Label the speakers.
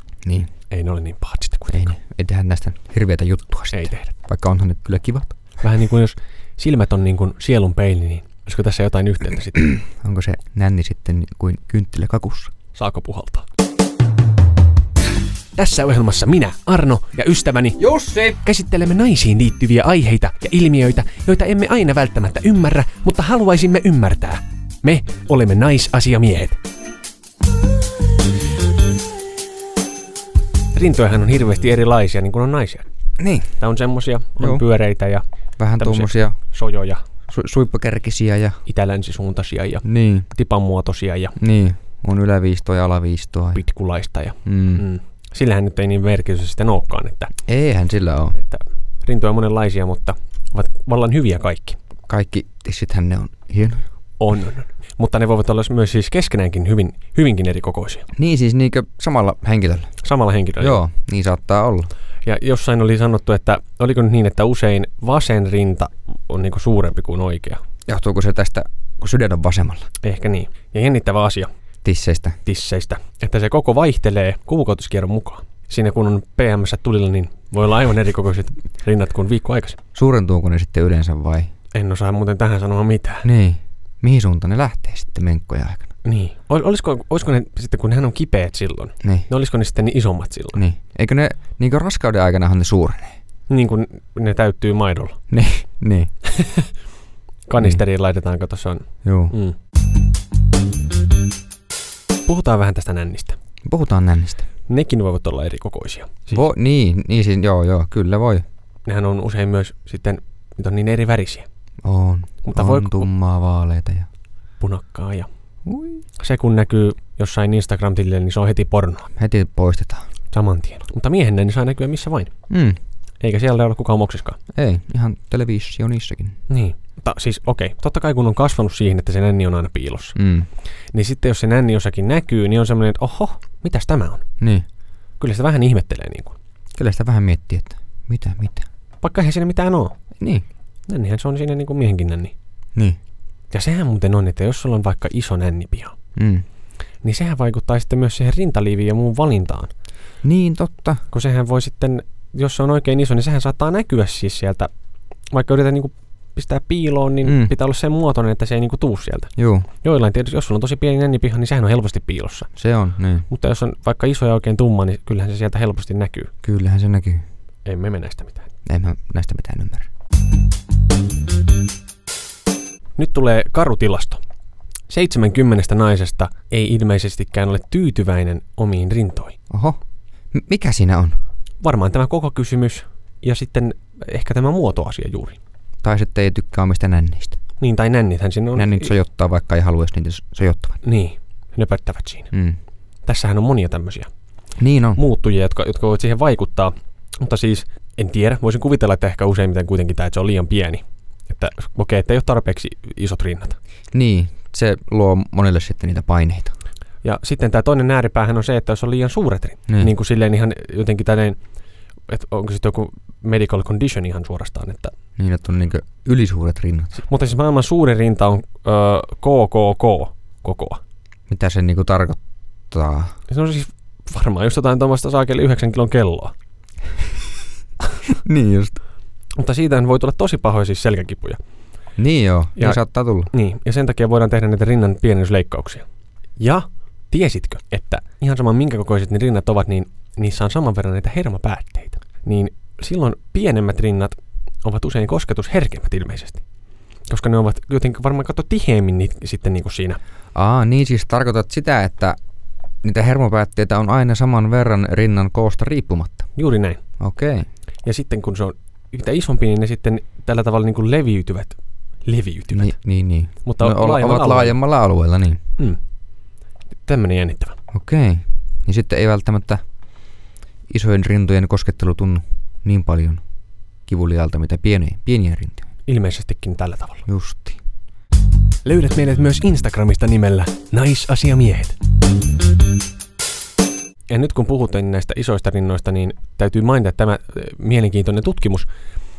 Speaker 1: Niin,
Speaker 2: Ei ne ole niin pahat sitten
Speaker 1: ei,
Speaker 2: kuitenkaan.
Speaker 1: ne, ei tehdä näistä hirveätä juttua sitten.
Speaker 2: Ei tehdä.
Speaker 1: Vaikka onhan ne kyllä kivat.
Speaker 2: Vähän niin kuin jos silmät on niin kuin sielun peili, niin olisiko tässä jotain yhteyttä sitten?
Speaker 1: Onko se nänni sitten kuin kynttilä kakussa?
Speaker 2: Saako puhaltaa? Tässä ohjelmassa minä, Arno ja ystäväni
Speaker 3: Jussi!
Speaker 2: käsittelemme naisiin liittyviä aiheita ja ilmiöitä, joita emme aina välttämättä ymmärrä, mutta haluaisimme ymmärtää. Me olemme naisasiamiehet. Rintojahan on hirveästi erilaisia, niin kuin on naisia.
Speaker 1: Niin,
Speaker 2: Tää on semmosia, on
Speaker 1: Joo.
Speaker 2: pyöreitä ja
Speaker 1: vähän
Speaker 2: Tämmösiä.
Speaker 1: tuommoisia
Speaker 2: sojoja,
Speaker 1: su- suippakärkisiä ja...
Speaker 2: itälänsisuuntaisia ja
Speaker 1: Niin,
Speaker 2: tipanmuotoisia ja
Speaker 1: niin. On yläviistoa ja alaviistoa. Ja.
Speaker 2: pitkulaista. Ja,
Speaker 1: Mm.
Speaker 2: mm. Sillähän nyt ei niin merkitystä sitten olekaan, että,
Speaker 1: Eihän sillä ole.
Speaker 2: että rintoja on monenlaisia, mutta ovat vallan hyviä kaikki.
Speaker 1: Kaikki tissithän ne on hienoja.
Speaker 2: On, on, on. Mutta ne voivat olla myös siis keskenäänkin hyvin, hyvinkin erikokoisia.
Speaker 1: Niin siis niinkö samalla henkilöllä?
Speaker 2: Samalla henkilöllä.
Speaker 1: Joo, niin saattaa olla.
Speaker 2: Ja jossain oli sanottu, että oliko nyt niin, että usein vasen rinta on niinku suurempi kuin oikea.
Speaker 1: Johtuuko se tästä, kun sydän on vasemmalla
Speaker 2: Ehkä niin. Ja jännittävä asia
Speaker 1: tisseistä?
Speaker 2: tisseistä, että se koko vaihtelee kuukautiskierron mukaan. Siinä kun on PMS tulilla, niin voi olla aivan erikokoiset rinnat kuin viikko aikaisemmin.
Speaker 1: Suurentuuko ne sitten yleensä vai?
Speaker 2: En osaa muuten tähän sanoa mitään.
Speaker 1: Niin. Mihin suuntaan ne lähtee sitten menkkojen aikana?
Speaker 2: Niin. Ol, olisiko, olisiko ne sitten, kun hän on kipeät silloin,
Speaker 1: Niin.
Speaker 2: ne olisiko ne sitten niin isommat silloin?
Speaker 1: Niin. Eikö ne, niinkö raskauden aikanahan ne suurenee?
Speaker 2: Niin kuin ne täyttyy maidolla.
Speaker 1: Niin. Niin.
Speaker 2: Kanisteriin laitetaan, kato se on
Speaker 1: Joo.
Speaker 2: Mm. Puhutaan vähän tästä nännistä.
Speaker 1: Puhutaan nännistä.
Speaker 2: Nekin voivat olla erikokoisia. Siis
Speaker 1: Vo, niin, niin siis, joo, joo, kyllä voi.
Speaker 2: nehän on usein myös sitten, niitä on niin eri värisiä.
Speaker 1: On.
Speaker 2: Mutta
Speaker 1: on
Speaker 2: voi-
Speaker 1: tummaa vaaleita ja...
Speaker 2: Punakkaa ja
Speaker 1: Ui.
Speaker 2: se kun näkyy jossain Instagram-tilille, niin se on heti pornoa
Speaker 1: Heti poistetaan.
Speaker 2: saman tien. Mutta miehen niin saa näkyä missä vain.
Speaker 1: Mm.
Speaker 2: Eikä siellä ole kukaan moksiskaan.
Speaker 1: Ei, ihan televisio niissäkin.
Speaker 2: Niin. Mutta siis okei, totta kai kun on kasvanut siihen, että se nänni on aina piilossa,
Speaker 1: Mm.
Speaker 2: niin sitten jos se nänni jossakin näkyy, niin on semmoinen, että oho, mitäs tämä on?
Speaker 1: Niin.
Speaker 2: Kyllä sitä vähän ihmettelee niin kuin.
Speaker 1: Kyllä sitä vähän miettii, että mitä, mitä.
Speaker 2: Vaikka eihän siinä mitään ole.
Speaker 1: Niin.
Speaker 2: Nännihän se on siinä niin kuin miehenkin nänni.
Speaker 1: Niin.
Speaker 2: Ja sehän muuten on, että jos sulla on vaikka iso nännipiha,
Speaker 1: Mm.
Speaker 2: niin sehän vaikuttaa sitten myös siihen rintaliiviin ja muun valintaan.
Speaker 1: Niin, totta.
Speaker 2: Kun sehän voi sitten, jos se on oikein iso, niin sehän saattaa näkyä siis sieltä. Vaikka yrität niinku pistää piiloon, niin mm.
Speaker 1: Mm.
Speaker 2: pitää olla sen muotoinen, että se ei niinku tuu sieltä.
Speaker 1: Joo,
Speaker 2: Joillain tietysti, jos sulla on tosi pieni nännipiha, niin sehän on helposti piilossa.
Speaker 1: se on, niin.
Speaker 2: Mutta jos on vaikka iso ja oikein tumma, niin kyllähän se sieltä helposti näkyy.
Speaker 1: Kyllähän se näkyy.
Speaker 2: Emme me näistä mitään.
Speaker 1: En mä näistä mitään ymmärrä.
Speaker 2: Nyt tulee karu tilasto. 70 naisesta ei ilmeisestikään ole tyytyväinen omiin rintoihin.
Speaker 1: Oho. M- mikä siinä on?
Speaker 2: varmaan tämä koko kysymys ja sitten ehkä tämä muotoasia juuri.
Speaker 1: Tai sitten ei tykkää omista nännistä.
Speaker 2: Niin, tai nännithän sinne on.
Speaker 1: No, Nännit sojottaa, vaikka ei haluaisi niitä s- sojottavan.
Speaker 2: Niin, nöpöttävät siinä.
Speaker 1: Mm.
Speaker 2: Tässähän on monia tämmöisiä
Speaker 1: Niin on.
Speaker 2: muuttujia, jotka, jotka voivat siihen vaikuttaa. Mutta siis, en tiedä, voisin kuvitella, että ehkä useimmiten kuitenkin tämä, että se on liian pieni. Että kokee, että ei ole tarpeeksi isot rinnat.
Speaker 1: Niin, se luo monelle sitten niitä paineita.
Speaker 2: Ja sitten tämä toinen ääripäähän on se, että jos on liian suuret rinnat.
Speaker 1: Niin.
Speaker 2: Niin kuin silleen ihan jotenkin tälleen, että onko sitten joku medical condition ihan suorastaan, että
Speaker 1: Niin, että on niinku ylisuuret rinnat.
Speaker 2: mutta siis maailman suurin rinta on öö, KKK kokoa.
Speaker 1: Mitä se niinku tarkoittaa?
Speaker 2: Se on siis varmaan just jotain tuommoista saakeli 9 kilon kelloa.
Speaker 1: niin just.
Speaker 2: Mutta siitä voi tulla tosi pahoja siis selkäkipuja.
Speaker 1: Niin joo,
Speaker 2: Ja-
Speaker 1: ja niin saattaa tulla.
Speaker 2: Niin, ja sen takia voidaan tehdä näitä rinnan pienennysleikkauksia. Ja tiesitkö, että ihan sama minkä kokoiset ne rinnat ovat, niin niissä on saman verran näitä hermopäätteitä. Niin silloin pienemmät rinnat ovat usein kosketusherkemmät ilmeisesti. Koska ne ovat jotenkin varmaan katso tiheemmin niitä sitten niinku siinä.
Speaker 1: Aa, niin siis tarkoitat sitä, että niitä hermopäätteitä on aina saman verran rinnan koosta riippumatta.
Speaker 2: Juuri näin.
Speaker 1: Okei.
Speaker 2: Ja sitten kun se on mitä isompi, niin ne sitten tällä tavalla niin kuin leviytyvät. Leviytyvät.
Speaker 1: Ni,
Speaker 2: Niin.
Speaker 1: niin, niin.
Speaker 2: Mutta
Speaker 1: No, o-
Speaker 2: laajemmalla
Speaker 1: ovat
Speaker 2: alueella.
Speaker 1: laajemmalla alueella, niin.
Speaker 2: Mm. Tämmöinen jännittävä.
Speaker 1: Okei. Niin sitten ei välttämättä isojen rintojen koskettelu tunnu niin paljon kivulialta, mitä pieni, pienien rintojen.
Speaker 2: Ilmeisestikin tällä tavalla.
Speaker 1: Justi.
Speaker 2: Löydät meidät myös Instagramista nimellä Naisasiamiehet. Ja nyt kun puhutaan näistä isoista rinnoista, niin täytyy mainita tämä eh, mielenkiintoinen äh, tutkimus,